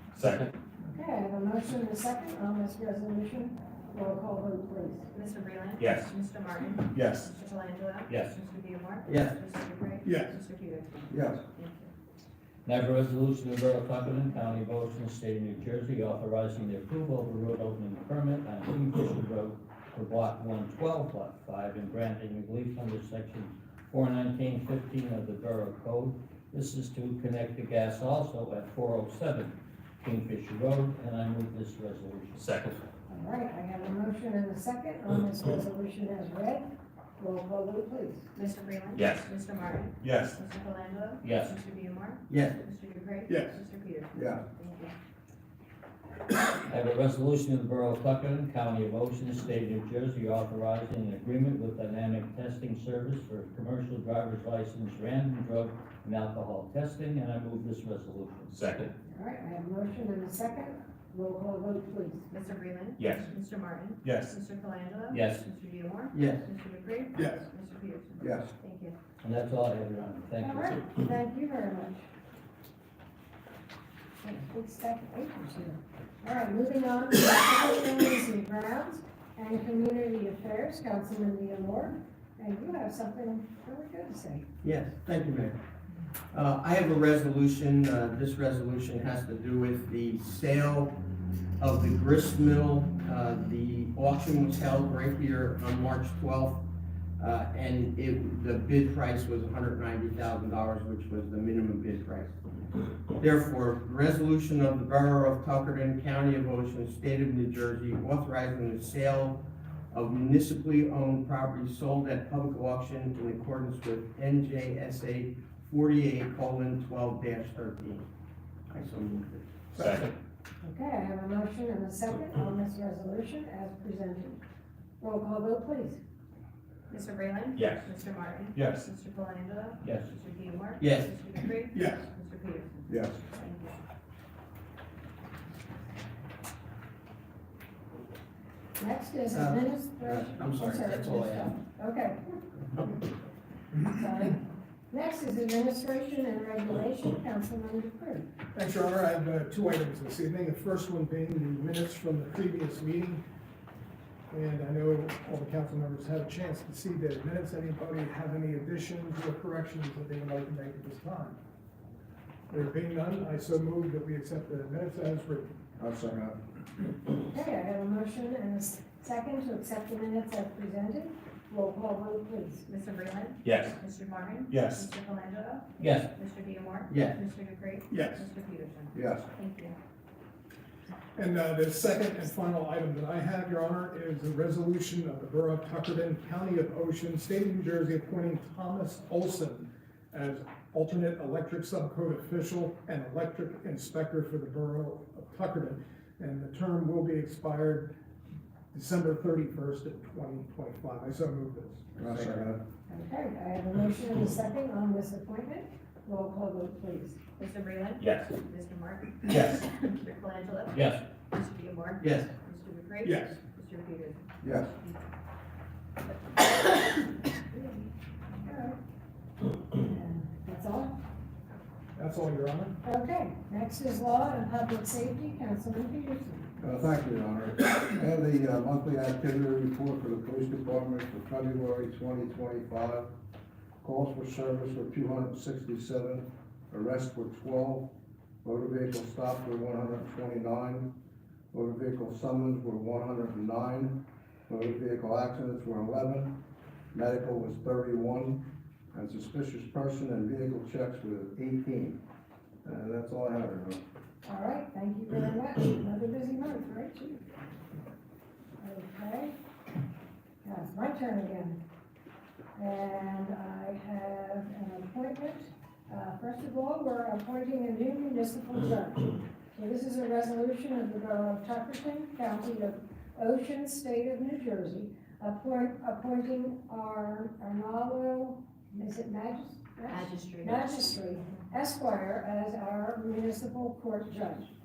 Second? Okay, I have a motion and a second on this resolution. Roll call vote, please. Mr. Breland. Yes. Mr. Martin. Yes. Mr. Colangelo. Yes. Mr. Diemar. Yes. Mr. Dupre. Yes. Mr. Peterson. Yes. Thank you. I have a resolution of the Borough of Tuckerton, County of Ocean, State of New Jersey, authorizing the approval of a road opening permit on Kingfisher Road for block one twelve, lot five, and granting relief under section four nineteen fifteen of the Borough Code. This is to connect the gas also at four oh seven Kingfisher Road, and I move this resolution. Second? All right, I have a motion and a second on this resolution as read. Roll call vote, please. Mr. Breland. Yes. Mr. Martin. Yes. Mr. Colangelo. Yes. Mr. Diemar. Yes. Mr. Dupre. Yes. Mr. Peterson. Yeah. Thank you. I have a resolution of the Borough of Tuckerton, County of Ocean, State of New Jersey, authorizing an agreement with Dynamic Testing Service for commercial driver's license, random drug and alcohol testing, and I move this resolution. Second? All right, I have a motion and a second. Roll call vote, please. Mr. Breland. Yes. Mr. Martin. Yes. Mr. Colangelo. Yes. Mr. Diemar. Yes. Mr. Dupre. Yes. Mr. Peterson. Yes. Thank you. And that's all I have, Your Honor. Thank All you. right, thank you very much. Got a Big stack of papers here. All right, moving on to facilities and grounds and community affairs, Councilman Diemar. And you have something really good to say. Yes, thank you, Mayor. Uh, I have a resolution, uh, this resolution has to do with the sale of the grist mill. Uh, the auction was held right here on March twelfth, uh, and it, the bid price was hundred ninety thousand dollars, which was the minimum bid price. Therefore, resolution of the Borough of Tuckerton, County of Ocean, State of New Jersey, authorizing the sale of municipally owned property sold at public auction in accordance with NJSA forty-eight twelve thirteen. I so moved it. Second? Okay, I have a motion and a second on this resolution as presented. Roll call vote, please. Mr. Breland. Yes. Mr. Martin. Yes. Mr. Colangelo. Yes. Mr. Diemar. Yes. Mr. Dupre. Yes. Mr. Peterson. Yes. Thank you. Next is Uh, administration. uh, I'm sorry, that's all I have. Okay. Sorry. Next is administration and regulation, Councilman Dupree. Thanks, Your Honor. I have uh, two items this evening. The first one being the minutes from the previous meeting. And I know all the council members had a chance to see the minutes. Anybody have any additions or corrections that they would like to make at this time? There being none, I so move that we accept the minutes as written. I'm sorry. Okay, I have a motion and a s- second to accept the minutes as presented. Roll call vote, please. Mr. Breland. Yes. Mr. Martin. Yes. Mr. Colangelo. Yes, Mr. Diemar. Yes. Mr. Dupre. Yes. Mr. Peterson. Yes. Thank you. And uh, the second and final item that I have, Your Honor, is a resolution of the Borough of Tuckerton, County of Ocean, State of New Jersey, appointing Thomas Olson as alternate electric subcode official and electric inspector for the Borough of Tuckerton. And the term will be expired December thirty-first of twenty twenty-five. I so move this. I'm sorry. Okay, I have a motion and a second on this appointment. Roll call vote, please. Mr. Breland. Yes. Mr. Martin. Yes. Mr. Colangelo. yes. Mr. Diemar. Yes. Mr. Dupre. Yes. Mr. Peterson. Yes. All right. That's all? That's all, Your Honor. Okay, next is law and public safety, Councilman Peterson. Uh, Thank you, Your Honor. I have the uh, monthly activity report for the police department for February twenty twenty-five. Calls for service were two hundred and sixty-seven, arrests were twelve, motor vehicle stops were one hundred and twenty-nine, motor vehicle summons were one hundred and nine, motor vehicle accidents were eleven, medical was thirty-one, and suspicious person and vehicle checks were eighteen. And that's all I have, Your Honor. All right, thank you very much. Another busy month, right, Chief? Okay. Now it's my turn again. And I have an appointment. Uh, First of all, we're appointing a new municipal judge. So this is a resolution of the Borough of Tuckerton, County of Ocean, State of New Jersey, appoint, appointing our Arnaldo, is it Magis? Magistrate. Magistrate Esquire as our municipal court judge.